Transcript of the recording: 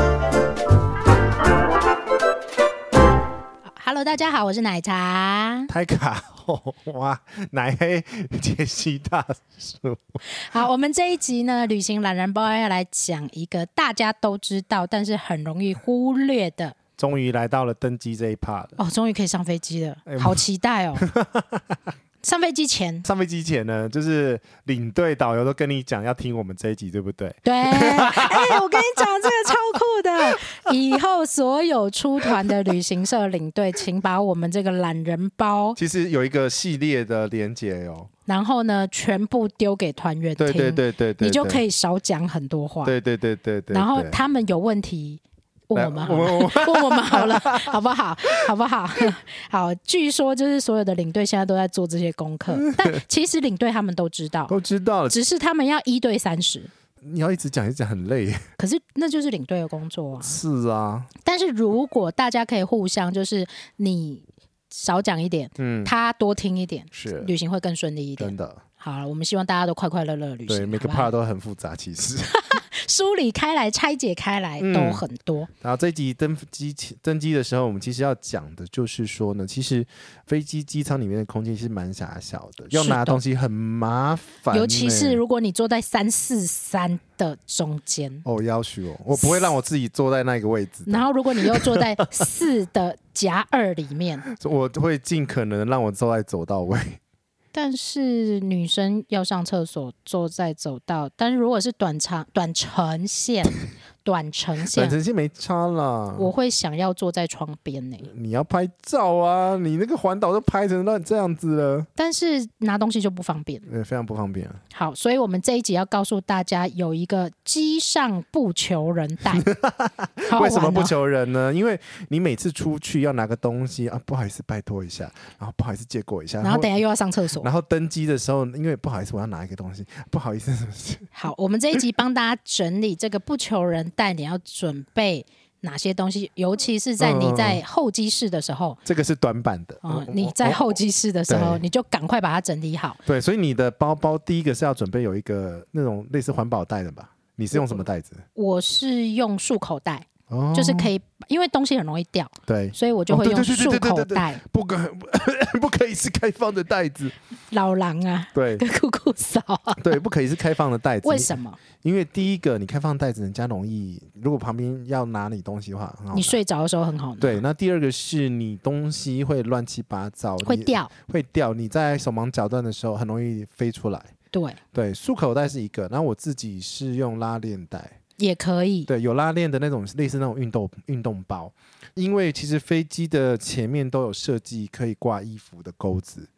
Hello，大家好，我是奶茶。太卡哦，哇， 奶黑杰西大叔， 好，我们这一集呢，旅行懒人包要来讲一个大家都知道，但是很容易忽略的终于来到了登机这一 part 了。哦。终于可以上飞机了，哎好期待哦！上飞机前，上飞机前呢，就是领队导游都跟你讲要听我们这一集，对不对？对，哎、我跟你讲，这个超酷的。以后所有出团的旅行社领队，请把我们这个懒人包，其实有一个系列的连结哦，然后呢，全部丢给团员听，对对对对对，你就可以，以少讲很多话。对对对对对。然后对他们有问题问来我们好我了，们 我们问我们好了，好不好？好不好？ 好，据说就是所有的领队现在都在做这些功 课，但其实领队他们都知道，都知道了，只是他们要一对三十，你要一直讲一直讲很累。可是那就是领队的工作啊。是啊，但是如果大家可以互相，就是你少讲一点，嗯，他多听一点，是旅行会更顺利一点真。的，好了，我们希望大家都快快乐乐地旅行，对，每个好不好 part 都很复杂，其实。梳理开来、拆解开来嗯都很多。然后这一集登机前登机的时候，我们其实要讲的就是说呢，其实飞机机舱里面的空间是蛮狭小的，要是的拿东西很麻烦呢、欸尤其是如果你坐在三四三的中间，哦，要求哦，我不会让我自己坐在那个位置的，然后如果你又坐在四的夹二里面， 我会尽可能让我坐在走道位。但是女生要上厕所坐在走道，但是如果是短长短程 线，短程短线。程线没差啦，啊我会想要坐在窗边欸呢、你要拍照啊，你那个环岛都拍成乱这样子了，但是拿东西就不方便。呃，非常不方便、啊。好，所以我们这一集要告诉大家，有一个机上不求人 带，好好玩哦为什么不？求人呢？因为你每次出去要拿个东西啊，不好意思，拜托一下，然后不好意思借过一下，然后等一下又要上厕所。然后登机的时候，因为不好意思，我要拿一个东西， 不好意思，是不是？好，我们这一集帮大家整理这个不求人带，你要准备哪些东西，尤其是在你在候机室的时候。这个是短板的。啊、我你在我候机室的时候，哦对你就赶快把它整理好。对，所以你的包包第一个是要准备有一个那种类似环保袋的吧？你是用什么袋子？我是用束口袋，哦，就是可以，因为东西很容易掉，对，所以我就哦会对用对对对束对对口对对袋。不可不可以是 开放的袋子，老狼啊， 对跟酷酷嫂啊，对，不可以是开放的袋子。为什么？因为第一个，你开放袋子，人家容易，如果旁边要拿你东西的话，很好你拿睡着的时候很好拿，对。那第二个是你东西会乱七八糟，会你掉，会掉，你在手忙脚乱的时候很容易飞出来。对，对，束口袋是一个，然后我自己是用拉链袋，也可以，对，有拉链的那种，类似那种运动运动包，因为其实飞机的前面都有设计可以挂衣服的钩子，